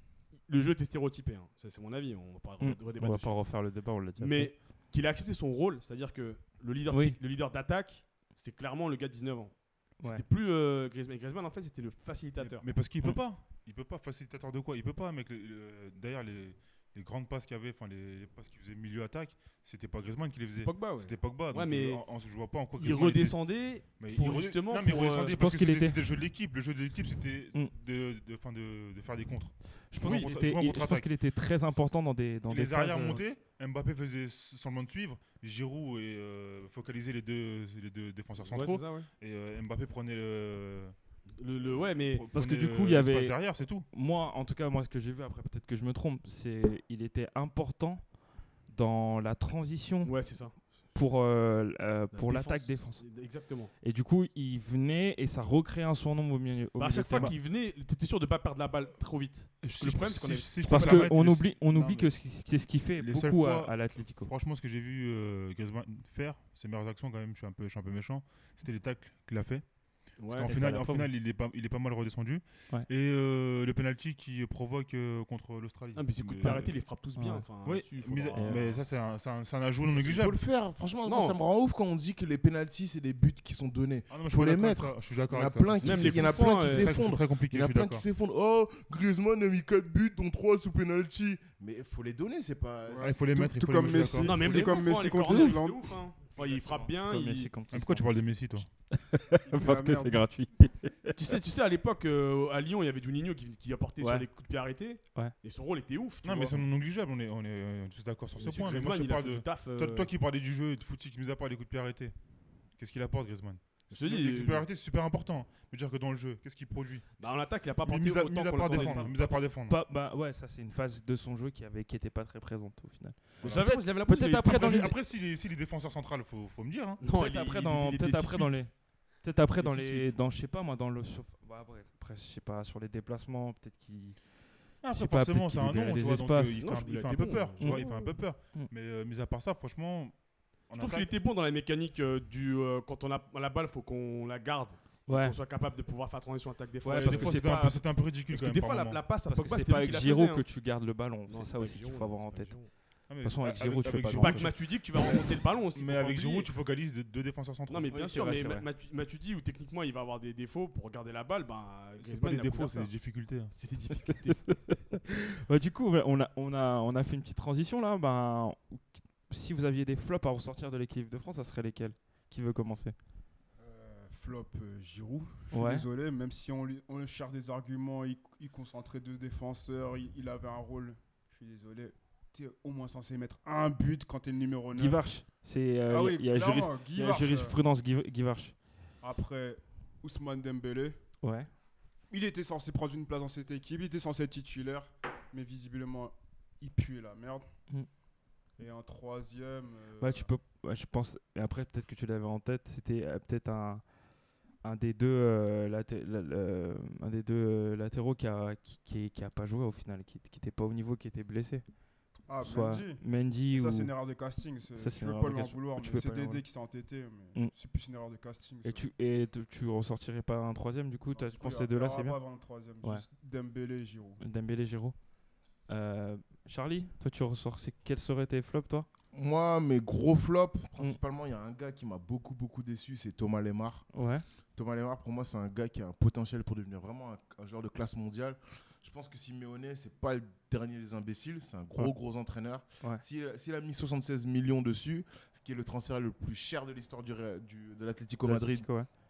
le jeu était stéréotypé, hein. ça c'est mon avis, on va pas Hmm, redébattre On va dessus. pas refaire le débat, on l'a déjà Mais qu'il a accepté son rôle, c'est-à-dire que le leader, Oui. le leader d'attaque, c'est clairement le gars de 19 ans. Ouais. C'était plus euh, Griezmann. Griezmann, en fait, c'était le facilitateur. Mais parce qu'il Mm. peut pas. Il peut pas. Facilitateur de quoi Il peut pas, mec. Le- le- D'ailleurs, les, les grandes passes qu'il y avait, enfin les, les passes qu'il faisait milieu attaque, c'était pas Griezmann qui les faisait. Pogba, ouais. C'était Pogba. donc, Ouais, mais euh, en- en- je vois pas en quoi. Il Griezmann était- redescendait. Mais pour il re- justement, Non, mais il pour, euh, redescendait je parce pense que qu'il c'était- était- C'était le jeu de l'équipe. Le jeu de l'équipe, c'était Mm. de, de, fin de, de faire des contres. Je pense pense, qu'on qu'il contra- était, jouer en il- je pense contre-attaque. qu'il était très important dans des dans Et des les arrières phases, euh, montaient, Mbappé faisait s- semblant de suivre, Giroud et euh, focalisait les deux, les deux défenseurs Ouais, centraux c'est ça, ouais. et euh, Mbappé prenait le Le, le- ouais, mais pre- Parce que prenait du coup, le- il y l'espace avait- derrière, c'est tout. Moi, en tout cas, moi ce que j'ai vu après, peut-être que je me trompe, c'est il était important dans la transition ouais, c'est ça. pour euh, euh, La pour l'attaque défense. Exactement. Et du coup, il venait et ça recréait un surnom au milieu. Au Bah, à milieu chaque de fois terrain. qu'il venait, t'étais sûr de pas perdre la balle trop vite. Si le je- problème, c'est qu'on si est- je- si je Parce peux me que permettre, on les- oublie on Non, oublie mais- que c'est c'est ce qu'il fait les seules beaucoup à, fois- à l'Atlético. Franchement, ce que j'ai vu euh, Griezmann faire, ses meilleures actions quand même, je suis un peu, je suis un peu méchant, c'était les tacles qu'il a fait. Ouais. en et ça finale, l'a en pas finale, il, est pas, il est pas mal redescendu. Ouais. Et euh, le penalty qui provoque euh, contre l'Australie. Ah, mais ces coups de Mais- euh, pied arrêtés, ils les frappent tous bien. Ouais. Enfin, Oui, là-dessus, il faut mais, leur- hein. euh, mais ça, c'est un, c'est un, c'est un ajout non Il faut négligeable. le faire. Franchement, moi, Non. ça me rend ouf quand on dit que les pénalties, c'est des buts qui sont donnés. Ah non, mais je faut suis les d'accord avec mettre. ça, Je suis d'accord Il y en a avec ça. plein qui Même s- les il y en a coups francs, plein qui euh, C'est très- s'effondrent. très Il compliqué, y en je a suis plein qui d'accord. s'effondrent. Oh, Griezmann a mis 4 buts, dont 3 sous penalty. Mais il faut les donner, c'est pas. Ouais, il faut les Tout- mettre, il tout faut comme les mettre, je Messi. suis d'accord. Non, même Tout les comme coups Messi francs, les contre corners, l'Islande. c'était ouf, hein. Enfin, il frappe bien. Comme il- Messi, comme Mais Pourquoi tu Cristiano. parles de Messi, toi Parce que Ah, merde. c'est gratuit. Tu sais, tu sais, à l'époque, euh, à Lyon, il y avait Juninho qui, qui apportait sur Ouais. les coups de pied arrêtés. Ouais. Et son rôle était ouf. Tu Non, mais vois. c'est non négligeable, on est, on est euh, tous d'accord sur ce Monsieur point. Mais moi, Griezmann, je il a parle fait de. du taf. euh, Toi, toi qui parlais du jeu et de foot, qui mis à part les coups de pied arrêtés, qu'est-ce qu'il apporte, Griezmann je te Le- Les dis, coups euh, de pied arrêtés, c'est super important. Mais dire que dans le jeu, qu'est-ce qu'il produit bah, en attaque, il a pas Mis apporté mis à, autant mis à qu'on part l'attendait. défendre. Mis à part défendre. Pas- bah ouais, ça c'est une phase de son jeu qui avait qui était pas très présente au final. Vous Voilà. savez, Peut-être- je l'avais peut-être l'impression après qu'il- dans les- Après, après, si les, si les défenseurs centrales, faut, faut me dire. hein. Non, peut-être il- après il- dans il était peut-être après dans 6-8. les peut-être après Il dans était les 6-8. dans je sais pas moi dans le sauf- bah, après, après, je sais pas sur les déplacements peut-être qu'il Je sais Après, pas, forcément, peut-être c'est qu'il un nom, libérait tu des vois, donc, euh, espaces. il fait Non, je un- trouve il fait qu'il un était peu bon, peur. tu ouais. vois, Il fait un peu peur. Mm. Mais euh, mis à part ça, franchement. en Je trouve attaque- qu'il était bon dans la mécanique euh, du euh, quand on a la balle, faut qu'on la garde, ouais qu'on soit capable de pouvoir faire transition attaque défense. Ouais, Ouais, parce des que fois, c'est c'était un pas- peu- c'était un peu ridicule Parce quand que même. des par fois, la, moment. la passe à parce que Pogba, c'est c'était pas lui qui avec la Giro faisait, hein. que tu gardes le ballon, c'est ça aussi qu'il faut avoir en tête. Ah, mais De toute façon, avec Giroud, tu fais pas grand-chose. Giroud, Pas que Matuidi que tu vas remonter le ballon aussi. Mais faut pas avec Giroud, oublier. tu focalises deux- deux défenseurs centraux. Non mais Oui, bien c'est sûr, vrai, mais c'est Ma- vrai. Matu- Matuidi où techniquement il va avoir des défauts pour garder la balle, bah C'est pas Griezmann, des il a pu défauts, faire c'est ça. des difficultés. c'est des difficultés. Ouais, Bah, du coup, on a, on, a, on a fait une petite transition là. Ben, si vous aviez des flops à ressortir de l'équipe de France, ça serait lesquels Qui veut commencer Euh, Flop euh, Giroud. Je suis Ouais. désolé, même si on, lui- on cherche des arguments, il, il concentrait deux défenseurs, il, il avait un rôle. Je suis désolé. Tu es au moins censé mettre un but quand tu es le numéro Ah 9. Guy Varch. C'est, Ah euh, il y a- il y a juris- il y a jurisprudence euh. Guy, Guy Varch. euh, Après, Ousmane Dembélé. Ouais. Il était censé prendre une place dans cette équipe, il était censé être titulaire, mais visiblement, il puait la merde. Mm. Et en troisième. euh, Ouais, tu peux. ouais, je pense. et après, peut-être que tu l'avais en tête. C'était euh, peut-être un, un des deux, euh, laté- la- la- un des deux euh, latéraux qui a, qui, qui, qui a pas joué au final, qui n'était pas au niveau, qui était blessé. Ah, Soit Mendy. Mendy Ça, ou. c'est une erreur de casting. c'est- Ça, c'est tu une peux erreur pas de lui en casting. vouloir, Tu mais peux c'est pas lui en Dédé vouloir. qui s'est entêté. Mais Mm. C'est plus une erreur de casting. ça. Ah, Et tu, et tu- tu ressortirais pas un troisième du coup Alors, bah, T'as- du Tu coup, il penses y ces deux-là, aura c'est pas bien avant le troisième, Ouais. juste Dembélé et Giroud. Dembélé, Giro. Euh, Charlie, toi tu ressors, c'est- quels seraient tes flops toi Moi, mes gros flops, Mm. principalement, il y a un gars qui m'a beaucoup, beaucoup déçu, c'est Thomas Lemar. Ouais. Thomas Lemar, pour moi, c'est un gars qui a un potentiel pour devenir vraiment un, un joueur de classe mondiale. Je pense que Simeone, c'est pas le dernier des imbéciles, c'est un gros, Ouais. gros entraîneur. Ouais. S'il s'il a mis 76 millions dessus, ce qui est le transfert le plus cher de l'histoire du, Real- du- de l'Atlético Madrid, L'Atlético, ouais.